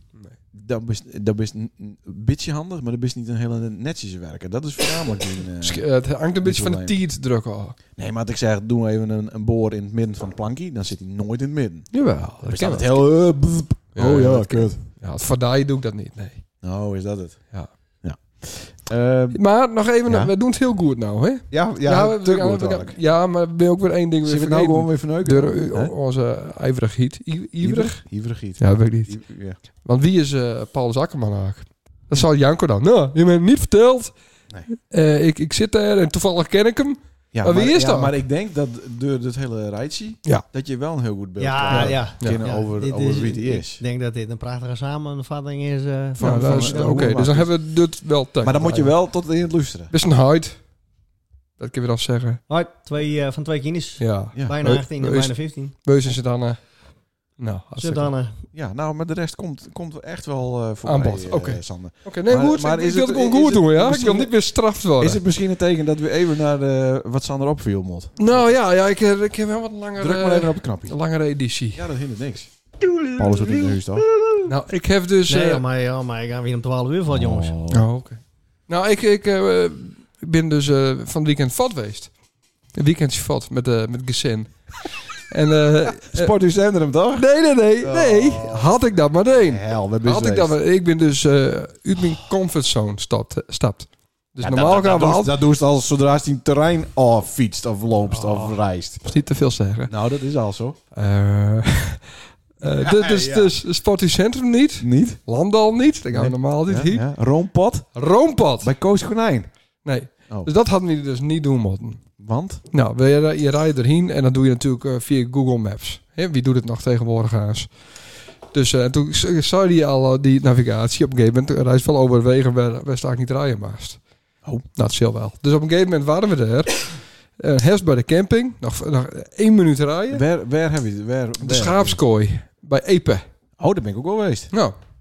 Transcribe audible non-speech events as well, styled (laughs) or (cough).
Nee. dat is, dat is een een beetje handig, maar dat is niet een hele netjes werken. Dat is voornamelijk een... eh, Sch- eh, Het hangt een beetje van de probleem. tiet druk al. nee, maar wat ik zeg, doe even een, een boor in het midden van het plankje, dan zit hij nooit in het midden. Jawel, Dan Oh, dat staat kan het wel. heel... eh, bzz, Ja, oh ja, ja, dat kut. Ja, het Vardai doe ik dat niet, nee. Nou, is dat het? Ja. Ja. Eh, Maar nog even, Ja. we doen het heel goed nou, hè? ja, ja, we- te we- goed we- eigenlijk. ja, maar we ben ook weer één ding Zullen weer we het nou gewoon vergeten. weer verneuken? Door u- Hè? onze ijverig giet. I- Ijverig? Ivrig? Ivrig giet. Ja, weet ik niet. I- ja. Want wie is eh Paulus Akkerman eigenlijk? Dat zal Janko dan. Nou, je bent niet verteld. Nee. Eh, ik, ik zit daar en toevallig ken ik hem. Ja, Maar wie is ja, dat? Maar ik denk dat door dit hele rijtje, Ja. dat je wel een heel goed beeld Ja, krijgt. ja. Kennen Ja, over, dit over is- wie die is. Ik denk dat dit een prachtige samenvatting is. eh, Ja, van- dat is- van- Oké, van- dus dan hebben we dit wel tijd. Maar dan moet je wel tot in het luisteren. Best een huid. Dat kunnen we dan zeggen. Hoi, twee, eh, van twee kinders. Ja. Ja. Bijna Leuk. 18 en Is- bijna 15. Beus en Sedana. Nou, hartstikke. Zodanig. Ja, nou, maar de rest komt, komt echt wel eh voor Aan bod, oké. Sander. Oké, nee, Maar- goed. maar ik is wil het- het gewoon is goed het doen, ja. Ik misschien- wil niet meer straft worden. Is het misschien een teken dat we even naar de, wat Sander opviel moet? Nou ja, ja ik, eh, ik heb wel wat langer, Druk maar eh, even op het knopje. een langere editie. Ja, dat hindert niks. Alles wordt in de huis, toch? Nou, ik heb dus... Nee, eh, oh maar, oh maar ik ga weer om 12 uur van, jongens. Oh, oké. Nou, ik, ik eh, ik ben dus eh, van het weekend vat geweest. Een weekendje vat met, eh met Gesin. en, eh, (laughs) eh, Sport u hem, toch? nee, nee, nee, Oh. nee. Had ik dat maar één. Hel, we Had ik dat maar Ik ben dus eh uit mijn comfortzone stapt. stapt. Dus normaal gaan we altijd... Dat doe je al zodra je een terrein of fietst of loopt of reist. Niet te veel zeggen. Ah. Nou, dat is al zo. Eh, (laughs) eh, dus, dus, Ja. dus Sportief Centrum niet. Niet? Landal niet. Dat gaan we Nee. normaal niet Ja, hier. ja. Roompad Roompad. bij Koos Konijn. Nee. Oh. Dus dat hadden we dus niet doen moeten. Want? Nou, wil je, je rijdt erheen en dat doe je natuurlijk eh, via Google Maps. Hè, wie doet het nog tegenwoordig eens? Dus eh, toen z- zag hij al eh, die navigatie. Op een gegeven moment rijdt wel over wegen waar, waar sta ik niet rijden maast. Oh. Nou, dat zal wel. Dus op een gegeven moment waren we daar. Eh Hest bij de camping. Nog, nog één minuut rijden. Waar, waar heb je waar, De waar- schaapskooi bij Epe. Oh, daar ben ik ook wel geweest. Nou,